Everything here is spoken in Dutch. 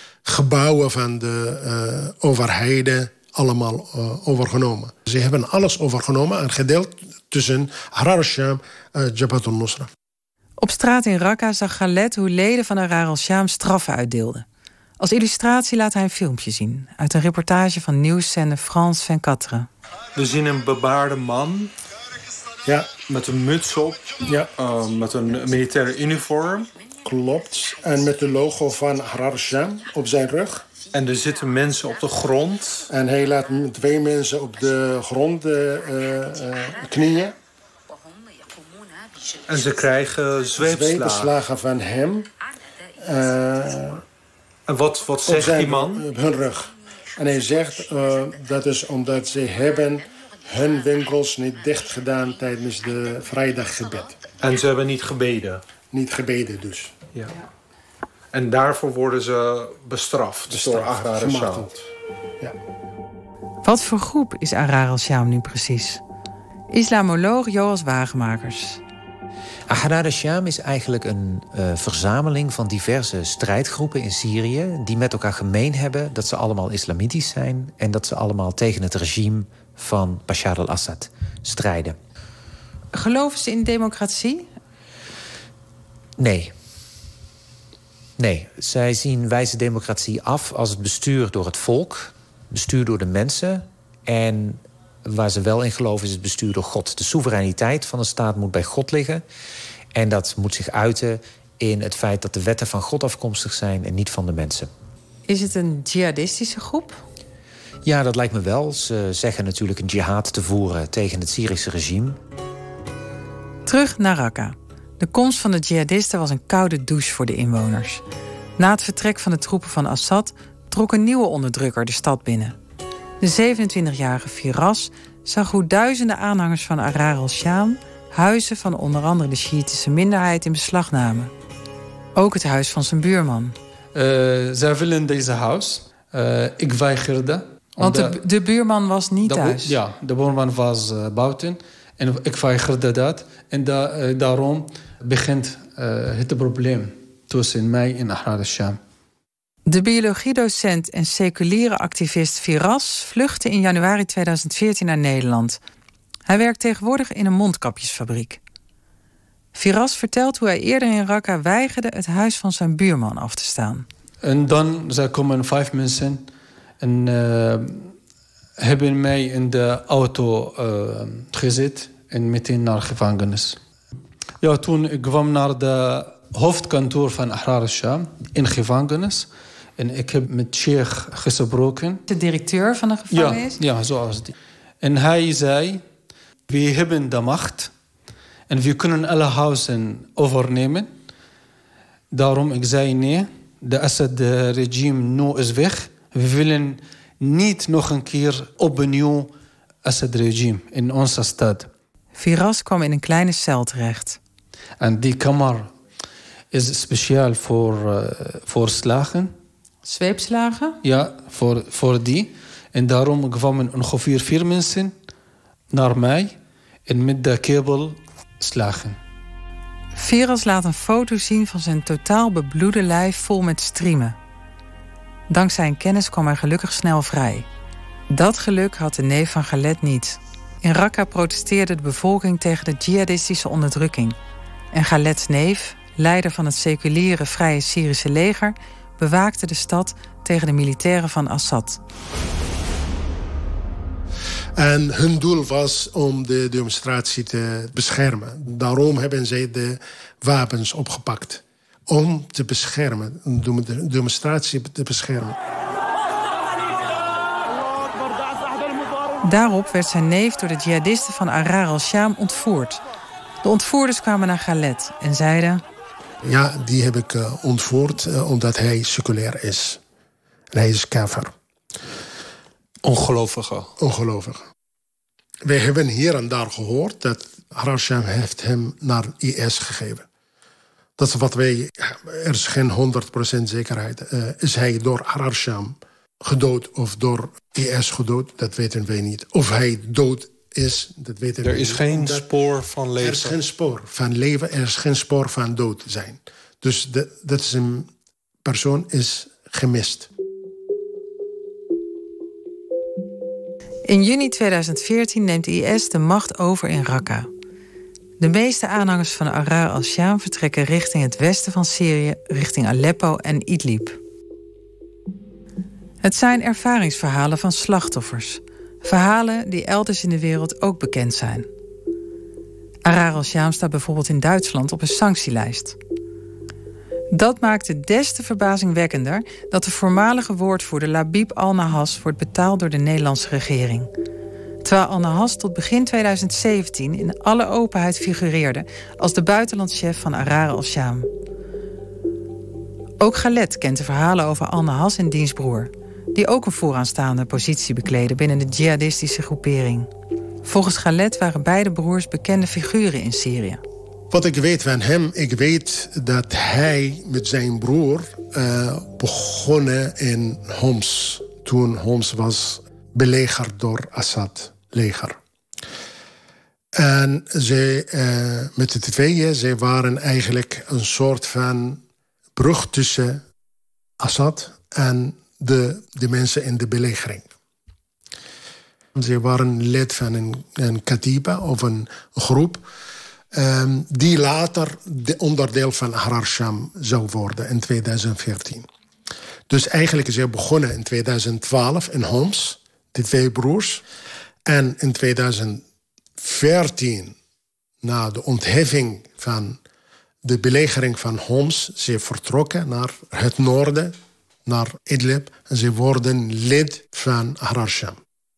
gebouwen van de uh, overheden allemaal uh, overgenomen. Ze hebben alles overgenomen en gedeeld tussen Harar al-Sham en Jabhat al-Nusra. Op straat in Raqqa zag Galet hoe leden van Harar al-Sham straffen uitdeelden. Als illustratie laat hij een filmpje zien uit een reportage van nieuwszender France 24. We zien een bebaarde man ja. met een muts op, ja. uh, met een militaire uniform. Klopt. En met de logo van Harar Sham op zijn rug. En er zitten mensen op de grond. En hij laat twee mensen op de grond uh, uh, knieën. En ze krijgen zweepslagen. Zweepslagen van hem. en wat, wat zegt zijn, die man? Op hun rug. En hij zegt dat is omdat ze hebben hun winkels niet dicht gedaan tijdens de vrijdaggebed. En ze hebben niet gebeden? Niet gebeden dus. Ja. En daarvoor worden ze bestraft, bestraft door Arar al-Sham. Ja. Wat voor groep is Arar al-Sham nu precies? Islamoloog Joas Wagemakers. Ahrar al-Sham is eigenlijk een uh, verzameling van diverse strijdgroepen in Syrië... die met elkaar gemeen hebben dat ze allemaal islamitisch zijn... en dat ze allemaal tegen het regime van Bashar al-Assad strijden. Geloven ze in democratie? Nee. Nee, zij zien wijze democratie af als het bestuur door het volk... bestuur door de mensen en waar ze wel in geloven is het bestuur door God. De soevereiniteit van een staat moet bij God liggen. En dat moet zich uiten in het feit dat de wetten van God afkomstig zijn en niet van de mensen. Is het een jihadistische groep? Ja, dat lijkt me wel. Ze zeggen natuurlijk een jihad te voeren tegen het Syrische regime. Terug naar Raqqa. De komst van de jihadisten was een koude douche voor de inwoners. Na het vertrek van de troepen van Assad trok een nieuwe onderdrukker de stad binnen. De 27-jarige Firas zag hoe duizenden aanhangers van Arar al-Sham huizen van onder andere de Shiïtische minderheid in beslag namen. Ook het huis van zijn buurman. Uh, zij willen deze huis. Uh, ik weigerde. Want de, de, buurman was niet thuis? Ja, de buurman was uh, buiten. En ik weigerde dat. En da, daarom begint het probleem tussen mij en Ahrar al-Sham. De biologiedocent en seculiere activist Firas vluchtte in januari 2014 naar Nederland. Hij werkt tegenwoordig in een mondkapjesfabriek. Firas vertelt hoe hij eerder in Raqqa weigerde het huis van zijn buurman af te staan. En dan zijn komen vijf mensen en uh, hebben mij in de auto uh, gezet en meteen naar gevangenis. Ja, toen ik kwam naar de hoofdkantoor van Ahrar al-Sham in gevangenis. En ik heb met Sheikh gesproken. De directeur van de gevangenis? Ja, ja zoals die. En hij zei, we hebben de macht en we kunnen alle huizen overnemen. Daarom ik zei nee, de Assad-regime nu is weg. We willen niet nog een keer opnieuw Assad-regime in onze stad. Firas kwam in een kleine cel terecht. En die kamer is speciaal voor, uh, voor slagen. Zweepslagen? Ja, voor, voor die. En daarom kwamen ongeveer vier mensen naar mij en met de kabel slagen. Viras laat een foto zien van zijn totaal bebloede lijf vol met striemen. Dankzij zijn kennis kwam hij gelukkig snel vrij. Dat geluk had de neef van Galet niet. In Raqqa protesteerde de bevolking tegen de jihadistische onderdrukking. En Galets neef, leider van het seculiere Vrije Syrische leger, bewaakte de stad tegen de militairen van Assad. En hun doel was om de demonstratie te beschermen. Daarom hebben zij de wapens opgepakt. Om te beschermen, om de demonstratie te beschermen. Daarop werd zijn neef door de jihadisten van Arar al-Sham ontvoerd. De ontvoerders kwamen naar Galet en zeiden... Ja, die heb ik uh, ontvoerd uh, omdat hij seculair is. En hij is kafir. Ongelovige. Ongelovige. Wij hebben hier en daar gehoord dat Harasham heeft hem naar IS gegeven. Dat is wat wij... Er is geen 100% zekerheid. Uh, is hij door Harasham gedood of door IS gedood? Dat weten wij niet. Of hij dood is, dat weten Er is geen spoor van leven. Er is geen spoor van leven, er is geen spoor van dood zijn. Dus de, dat is een persoon is gemist. In juni 2014 neemt IS de macht over in Raqqa. De meeste aanhangers van Arar al-Sham vertrekken richting het westen van Syrië, richting Aleppo en Idlib. Het zijn ervaringsverhalen van slachtoffers. Verhalen die elders in de wereld ook bekend zijn. Arar al-Sham staat bijvoorbeeld in Duitsland op een sanctielijst. Dat maakt het des te verbazingwekkender dat de voormalige woordvoerder Labib al-Nahas wordt betaald door de Nederlandse regering. Terwijl al-Nahas tot begin 2017 in alle openheid figureerde als de buitenlandschef van Arar al-Sham. Ook Galet kent de verhalen over al-Nahas en dienstbroer die ook een vooraanstaande positie bekleden binnen de jihadistische groepering. Volgens Galet waren beide broers bekende figuren in Syrië. Wat ik weet van hem, ik weet dat hij met zijn broer uh, begonnen in Homs. Toen Homs was belegerd door Assad leger. En ze, uh, met de tweeën, ze waren eigenlijk een soort van brug tussen Assad en de, de mensen in de belegering. Ze waren lid van een, een katiba of een groep... Um, die later de onderdeel van Harar Sham zou worden in 2014. Dus eigenlijk is hij begonnen in 2012 in Homs, de twee broers. En in 2014, na de ontheffing van de belegering van Homs... ze vertrokken naar het noorden, naar Idlib... en ze worden lid van Sham.